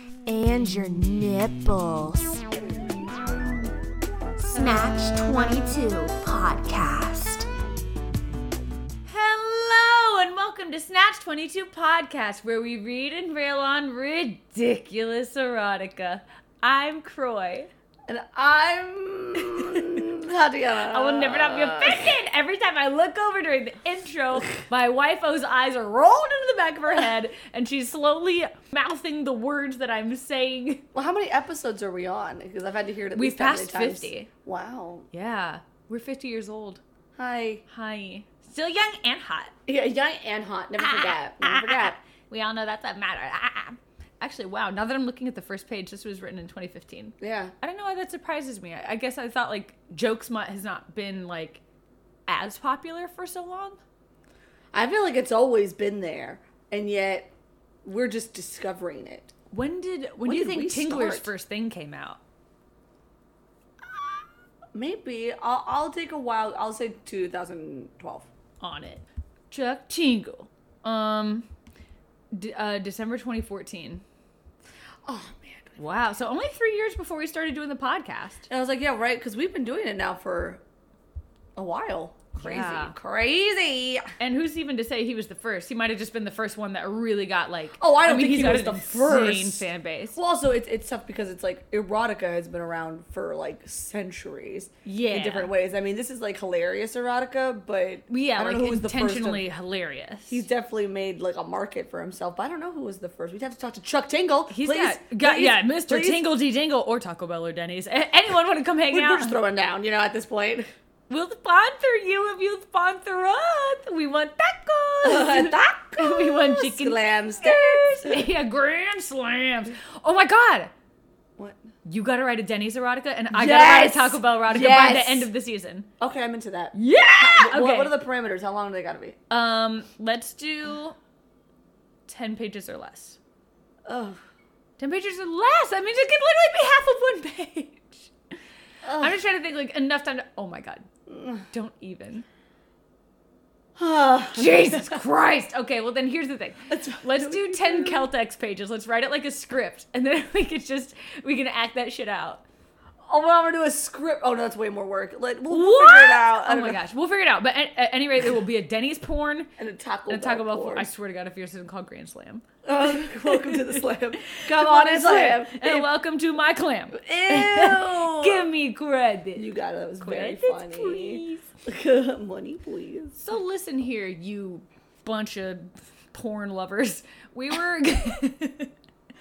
and your nipples. Snatch 22 Podcast. Hello, and welcome to Snatch 22 Podcast, where we read and rail on ridiculous erotica. I'm Croy. And I'm Tatiana. I will never not be offended. Every time I look over during the intro, my wife O's eyes are rolled into the back of her head, and she's slowly mouthing the words that I'm saying. Well, how many episodes are we on? Because I've had to hear it at We've least that many passed times. 50. Wow. Yeah, we're 50 years old. Hi. Hi. Still young and hot. Yeah, young and hot. Ah, Never forget. Never forget. We all know that that matter. Ah, ah, ah. Actually, wow. Now that I'm looking at the first page, this was written in 2015. Yeah. I don't know why that surprises me. I, I guess I thought like jokes mutt has not been like as popular for so long. I feel like it's always been there, and yet we're just discovering it. When did when, When do you did think we Tingler's start? first thing came out? Maybe I'll, I'll take a while. I'll say 2012. On it, Chuck Tingle. Um, d- uh, December 2014. Oh man. Wow. So only three years before we started doing the podcast. And I was like, yeah, right, because we've been doing it now for a while. Crazy, Yeah. crazy. And who's even to say he was the first? He might have just been the first one that really got like. Oh, I don't think he got was an the insane first. fan base. Well, also it's it's tough because it's like erotica has been around for like centuries. Yeah. in different ways. I mean, this is like hilarious erotica, but yeah, I don't like know who was the first. intentionally Of, hilarious. he's definitely made like a market for himself, but I don't know who was the first. We'd have to talk to Chuck Tingle. He's please, got, got please, yeah, Mr. please. Tingle D Dingle or Taco Bell or Denny's. A- anyone want to come hang We're, we're out? just throwing down, you know, at this point. We'll sponsor you if you sponsor us. We want Uh, tacos. Tacos, we want chicken slams. fingers. yeah, grand slams. Oh my god. What? You gotta write a Denny's erotica and I Yes. gotta write a Taco Bell erotica by Yes. the end of the season. Okay, I'm into that. Yeah. What- What, are the parameters? How long do they gotta be? Um, let's do ten pages or less. Oh, Ten pages or less. I mean, it could literally be half of one page. I'm just trying to think like enough time. To, oh my god, Mm. don't even. Oh, Jesus Christ. Okay, well then here's the thing. Let's do ten Celtex pages. Let's write it like a script, and then we could just we can act that shit out. Oh, well, I'm gonna do a script. Oh no, that's way more work. Let we'll What? figure it out. I Oh don't my know. gosh, we'll figure it out. But at, at any rate, there will be a Denny's porn. And a taco. And a Taco Bell board. porn. I swear to God, if you're something called Grand Slam. Uh, welcome to the slam. Come on and slam. And welcome to my clam. Ew. Give me credit. you got it. That was very Credits, funny. please. Money, please. So listen here, you bunch of porn lovers. We were